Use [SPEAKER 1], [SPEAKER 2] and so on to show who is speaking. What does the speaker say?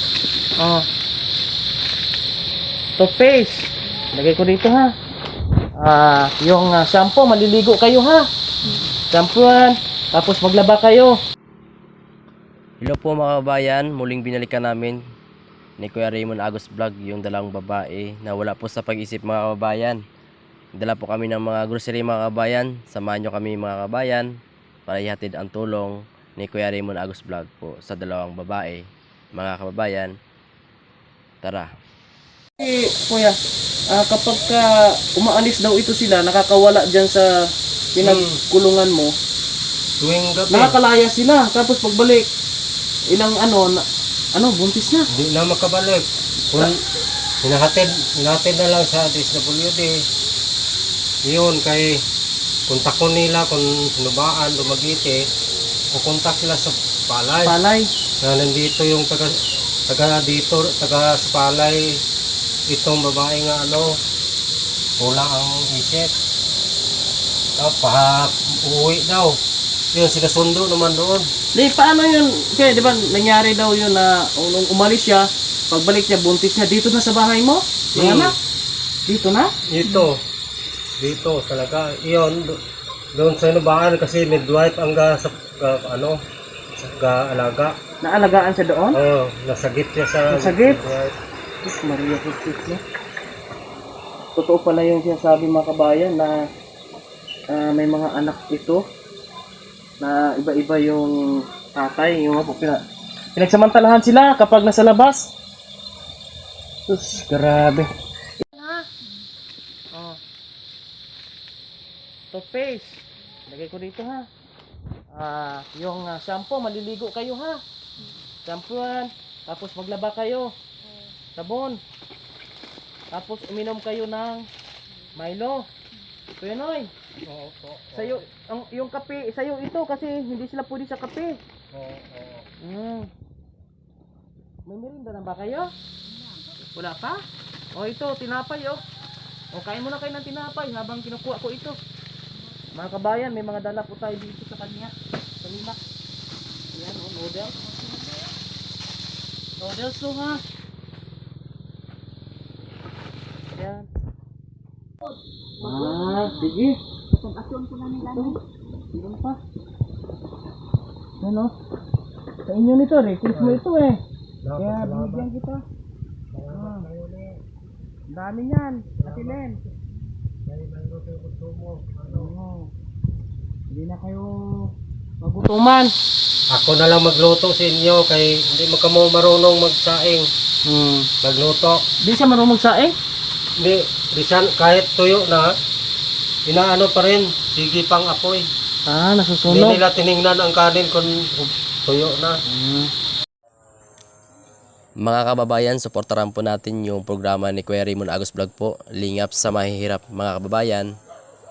[SPEAKER 1] Oh. Toothpaste. Lagay ko dito ha. Ah, yung ah, shampoo, maliligo kayo ha. Shampooan. Tapos maglaba kayo.
[SPEAKER 2] Hello po mga kabayan, muling binalikan namin ni Kuya Raymond Agos Vlog yung dalawang babae na wala po sa pag-isip mga kabayan. Dala po kami ng mga grocery mga kabayan. Samahan nyo kami mga kabayan para ihatid ang tulong ni Kuya Raymond Agos Vlog po sa dalawang babae. Mga kababayan, tara.
[SPEAKER 1] Eh, kuya, ah, kapag ka umaalis daw ito sila, nakakawala dyan sa pinagkulungan mo,
[SPEAKER 3] Tuwing gabi,
[SPEAKER 1] nakakalaya sila. Tapos pagbalik, ilang ano, na, ano, buntis na.
[SPEAKER 3] hindi na makabalik. Kung hinahatid, hinahatid na lang sa DSWD, yun kay kontakon nila kung hinubaan, lumagiti, kukontak sila sa palay.
[SPEAKER 1] Palay.
[SPEAKER 3] Na nandito yung taga, taga dito, taga sa palay, itong babae nga ano, kulang ang isip. Tapos pa, uuwi daw. Yun, sinasundo naman doon.
[SPEAKER 1] Di, paano yun? Kaya, di ba, nangyari daw yun na nung umalis siya, pagbalik niya, buntis niya, dito na sa bahay mo? Mga
[SPEAKER 3] Hmm.
[SPEAKER 1] Dito na?
[SPEAKER 3] Ito, dito talaga. Iyon, do- doon sa inubaan kasi midwife ang sa, ga- ano, sa ga, alaga.
[SPEAKER 1] Naalagaan siya doon?
[SPEAKER 3] Oh, nasagip siya sa
[SPEAKER 1] Nasagip? Diyos Maria Jesus no? Totoo pala yung sinasabi mga kabayan na ah, may mga anak ito na iba-iba yung tatay, yung mga pina, pinagsamantalahan sila kapag nasa labas. Sus, grabe. Oh. Toothpaste. Lagay ko dito ha. Ah, yung ah, shampoo, maliligo kayo ha. Shampooan. Tapos maglaba kayo. Sabon. Tapos uminom kayo ng Milo. Kuya Noy,
[SPEAKER 3] Oo, oo,
[SPEAKER 1] sa'yo, ang, yung kape, sa'yo ito kasi hindi sila pwede sa kape.
[SPEAKER 3] oo, oo.
[SPEAKER 1] Mm. May merinda na ba kayo? Wala pa? O ito, tinapay oh. O kain muna kayo ng tinapay habang kinukuha ko ito. Mga kabayan, may mga dala po tayo dito sa kanya. Sa lima. Ayan, oh, noodles. Noodles to ha. Ayan. Ah, sige.
[SPEAKER 4] Pag-asyon ko na nila.
[SPEAKER 1] Meron pa. Yan o. Sa inyo nito, request mo ito eh. Kaya binigyan kita. Ah. Dami niyan. Ate Len. Oo. Hindi na kayo magutuman.
[SPEAKER 3] Ako na lang magluto sa inyo kay hindi mo kamo marunong magsaing.
[SPEAKER 1] Hmm.
[SPEAKER 3] Magluto.
[SPEAKER 1] Di siya marunong magsaing?
[SPEAKER 3] Hindi, bisan kahit tuyo na, inaano pa rin, sige pang apoy.
[SPEAKER 1] Ah,
[SPEAKER 3] Hindi
[SPEAKER 1] nasusunog.
[SPEAKER 3] nila tiningnan ang kanin kung tuyo na.
[SPEAKER 1] Hmm.
[SPEAKER 2] Mga kababayan, suportaran po natin yung programa ni Kuya Raymond Agos Vlog po, Lingap sa Mahihirap mga kababayan.